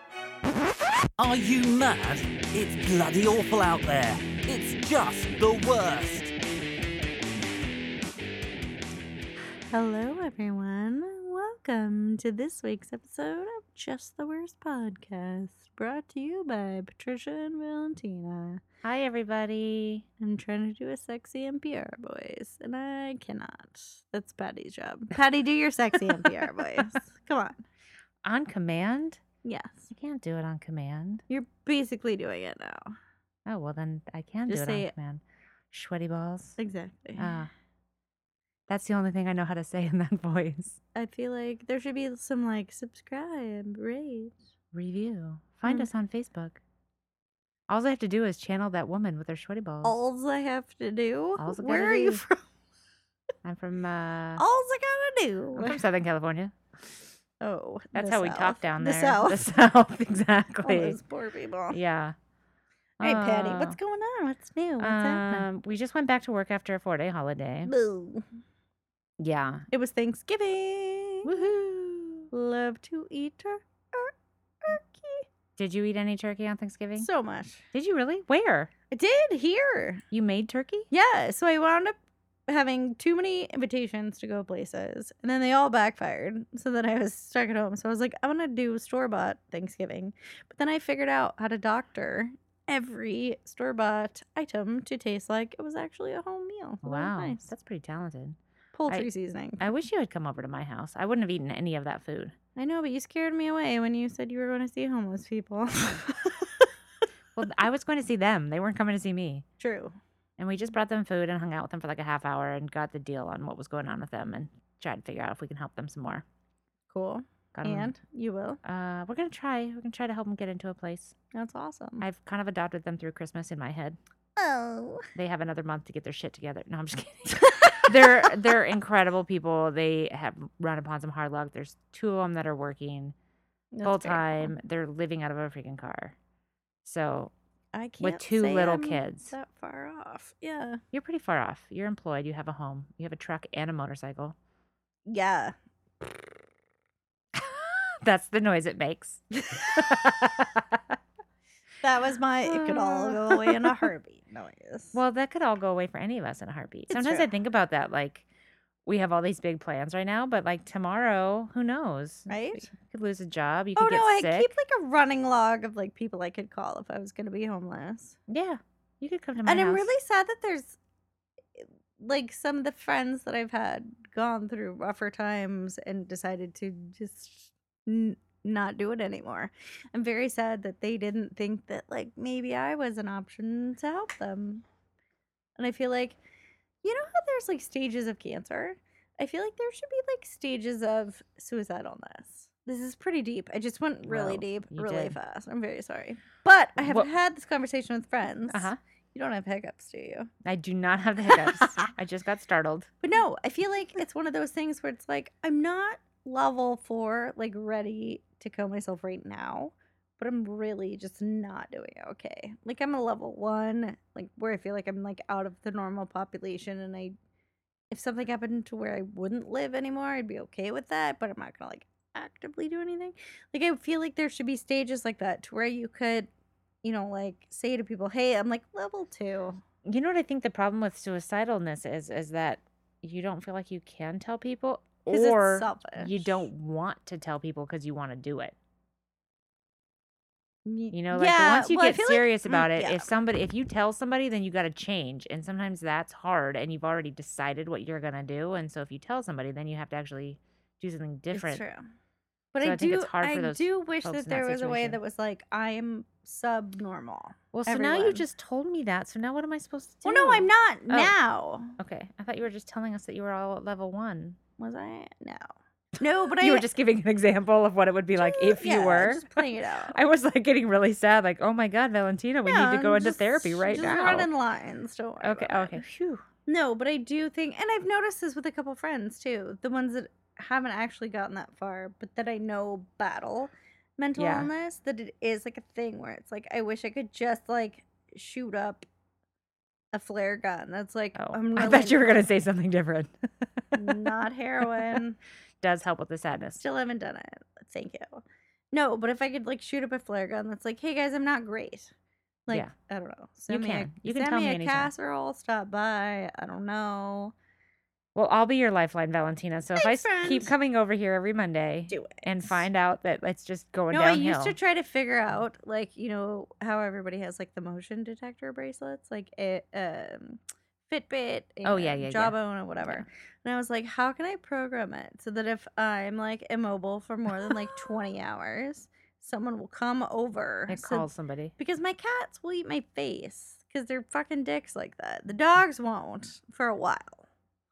Are you mad? It's bloody awful out there. It's just the worst. Hello, everyone. Welcome to this week's episode of Just the Worst Podcast, brought to you by Patricia and Valentina. Hi, everybody. I'm trying to do a sexy NPR voice, and I cannot. That's Patty's job. Patty, do your sexy NPR voice. Come on. On command? Yes. I can't do it on command. You're basically doing it now. Oh, well, then I can Just do it say on it. command. Sweaty balls. Exactly. Ah. that's the only thing I know how to say in that voice. I feel like there should be some like subscribe, rate. Review. Find Mm. us on Facebook. All I have to do is channel that woman with her sweaty balls. Alls I have to do. Alls I gotta Where are you do. from? I'm from uh, Alls I gotta do. I'm from Southern California. Oh, That's the how we talk South. down the there. South. The South, All exactly. those poor people. Yeah. Hey, Patty, Uh, what's going on? What's new? What's happening? um, we just went back to work after a four day holiday. Boo. Yeah. It was Thanksgiving. Woohoo. Love to eat tur- er, turkey Did you eat any turkey on Thanksgiving? so much. Did you really? Where? I did here. You made turkey? Yeah, so I wound up having too many invitations to go places, and then they all backfired. So then I was stuck at home. So I was like, I want to do store bought Thanksgiving, but then I figured out how to doctor every store bought item to taste like it was actually a home meal. So that was Wow. nice. That's pretty talented. poultry seasoning. I, I wish you had come over to my house. I wouldn't have eaten any of that food. know, but you scared me away when you said you were going to see homeless people. Well, th- I was going to see them. They weren't coming to see me. True. And we just brought them food and hung out with them for like a half hour and got the deal on what was going on with them and tried to figure out if we can help them some more. Cool. Got 'em- and you will. Uh, we're going to try. We're going to try to help them get into a place. That's awesome. I've kind of adopted them through Christmas in my head. oh. They have another month to get their shit together. No, I'm just kidding. they're they're incredible people. They have run upon some hard luck. There's two of them that are working That's full very cool. time. They're living out of a freaking car. So I can't with two say little I'm kids, That far off. Yeah. you're pretty far off. You're employed. You have a home. You have a truck and a motorcycle. Yeah. That's the noise it makes. That was my it could all go away in a heartbeat noise. well, that could all go away for any of us in a heartbeat. It's Sometimes I true. think about that. Like we have all these big plans right now, but like tomorrow, who knows? right? You could lose a job. You Oh could no, I get sick. keep like a running log of like people I could call if I was gonna be homeless. Yeah, you could come to my and house. I'm really sad that there's eh, like some of the friends that I've had gone through rougher times and decided to just n- not do it anymore. I'm very sad that they didn't think that like maybe I was an option to help them. And I feel like you know how there's like stages of cancer? I feel like there should be like stages of suicidalness. This is pretty deep. I just went really Well, deep, you really did. fast. I'm very sorry. But I have What- had this conversation with friends. Uh huh. You don't have hiccups, do you? I do not have the hiccups. I just got startled. But no, I feel like it's one of those things where it's like I'm not level four, like ready to kill myself right now, but I'm really just not doing okay. Like I'm a level one, like where I feel like I'm like out of the normal population, and I, if something happened to where I wouldn't live anymore, I'd be okay with that. But I'm not gonna like actively do anything. Like I feel like there should be stages like that to where you could, you know, like say to people, "Hey, I'm like level two. You know what I think the problem with suicidalness is is that you don't feel like you can tell people 'Cause it's or you selfish. don't want to tell people because you want to do it. Y- You know, like yeah, but once you well, I get feel like- serious mm, about it, yeah. if somebody if you tell somebody then you got to change and sometimes that's hard and you've already decided what you're going to do and so if you tell somebody then you have to actually do something different. It's true. But So I, I think do it's hard for I those do wish folks that in that there was a way situation. that was like I'm subnormal. Well, so now you Everyone. just told me that. So now what am I supposed to do? Well, no, I'm not Oh. now. Okay. I thought you were just telling us that you were all at level 1. Was I? No. No, but you I were just giving an example of what it would be like if yeah, you were. just playing it out. I was like getting really sad, like, oh my god, Valentina, we need Yeah, to go into just- therapy right just now. Running lines, don't worry. okay, about it. okay. Phew. No, but I do think, and I've noticed this with a couple friends too. The ones that haven't actually gotten that far, but that I know battle mental Yeah. illness, that it is like a thing where it's like, I wish I could just like shoot up a flare gun. That's like Oh, I'm I really thought you were gonna say something different. not heroin. Does help with the sadness. Still haven't done it. Thank you. No, but if I could like shoot up a flare gun, that's like, hey guys, I'm not great. Like Yeah. I don't know. Send me can. a, You can send tell me, me a anytime. casserole. Stop by. I don't know. Well, I'll be your lifeline, Valentina. So Thanks, if I s- keep friend. coming over here every Monday Do it and find out that it's just going No, downhill, I used to try to figure out like you know how everybody has like the motion detector bracelets, like it, um, Fitbit. Oh, yeah, and yeah, yeah. Jawbone or whatever. And I was like, how can I program it so that if I'm like immobile for more than like 20 hours, someone will come over I so- call somebody. because my cats will eat my face because they're fucking dicks like that. The dogs won't for a while.